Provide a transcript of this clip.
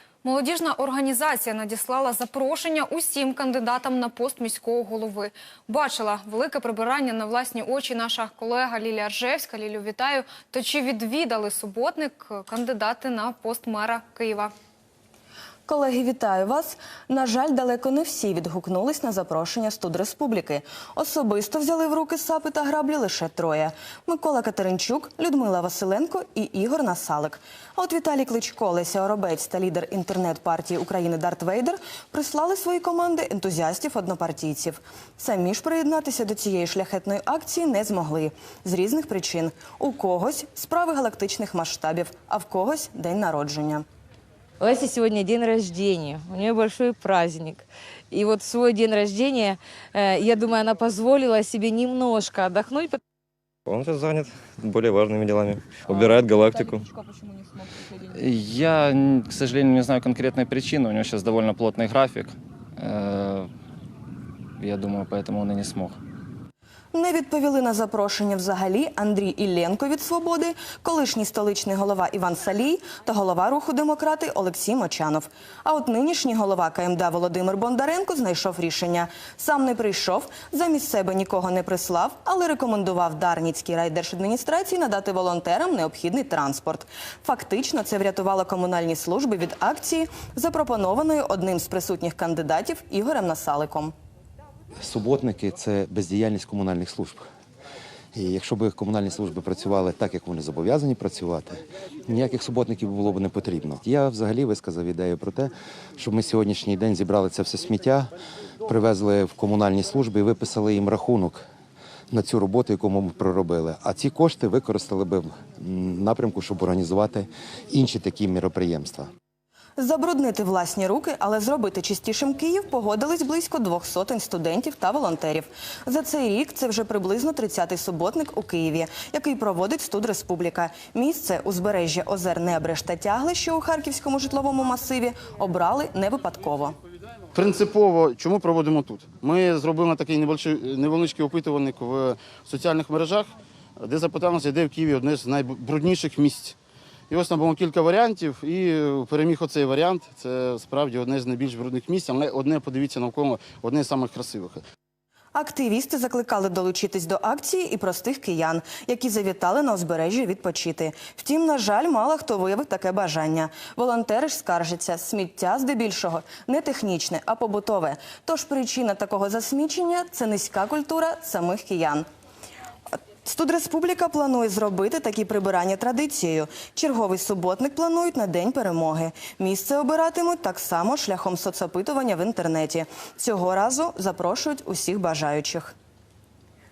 Молодіжна організація надіслала запрошення усім кандидатам на пост міського голови. Бачила велике прибирання на власні очі наша колега Лілія Ржевська. Лілю, вітаю. То чи відвідали суботник кандидати на пост мера Києва? Колеги, вітаю вас. На жаль, далеко не всі відгукнулись на запрошення Студреспубліки. Особисто взяли в руки сапи та граблі лише троє: Микола Катеринчук, Людмила Василенко і Ігор Насалик. А от Віталій Кличко, Леся Оробець та лідер інтернет-партії України Дарт Вейдер прислали свої команди ентузіастів-однопартійців. Самі ж приєднатися до цієї шляхетної акції не змогли з різних причин. У когось справи галактичних масштабів, а в когось день народження. У Леси сегодня день рождения, у нее большой праздник. И вот свой день рождения, э, я думаю, она позволила себе немножко отдохнуть. Он сейчас занят более важными делами. Убирает галактику. Я, к сожалению, не знаю конкретной причины. У него сейчас довольно плотный график. Э, Я думаю, поэтому он и не смог. Не відповіли на запрошення взагалі Андрій Ілленко від «Свободи», колишній столичний голова Іван Салій та голова руху демократи Олексій Мочанов. А от нинішній голова КМДА Володимир Бондаренко знайшов рішення. Сам не прийшов, замість себе нікого не прислав, але рекомендував Дарницькій райдержадміністрації надати волонтерам необхідний транспорт. Фактично, це врятувало комунальні служби від акції, запропонованої одним з присутніх кандидатів Ігорем Насаликом. Суботники це бездіяльність комунальних служб. І якщо б комунальні служби працювали так, як вони зобов'язані працювати, ніяких суботників було б не потрібно. Я взагалі висказав ідею про те, щоб ми сьогоднішній день зібрали це все сміття, привезли в комунальні служби і виписали їм рахунок на цю роботу, яку ми проробили. А ці кошти використали б в напрямку, щоб організувати інші такі міроприємства. Забруднити власні руки, але зробити чистішим Київ погодились близько двох сотень студентів та волонтерів. За цей рік це вже приблизно 30-й суботник у Києві, який проводить Студреспубліка. Місце узбережжя озер Небреж та Тягли, що у харківському житловому масиві, обрали не випадково. Принципово, чому проводимо тут? Ми зробили такий невеличкий, опитувальник в соціальних мережах, де запиталося, де в Києві одне з найбрудніших місць. І ось там було кілька варіантів, і переміг оцей варіант. Це справді одне з найбільш брудних місць, але одне, подивіться навколо, одне з самих красивих. Активісти закликали долучитись до акції і простих киян, які завітали на узбережжя відпочити. Втім, на жаль, мало хто виявив таке бажання. Волонтери ж скаржаться, сміття здебільшого не технічне, а побутове. Тож причина такого засмічення це низька культура самих киян. Студреспубліка планує зробити такі прибирання традицією. Черговий суботник планують на День перемоги. Місце обиратимуть так само шляхом соцопитування в інтернеті. Цього разу запрошують усіх бажаючих.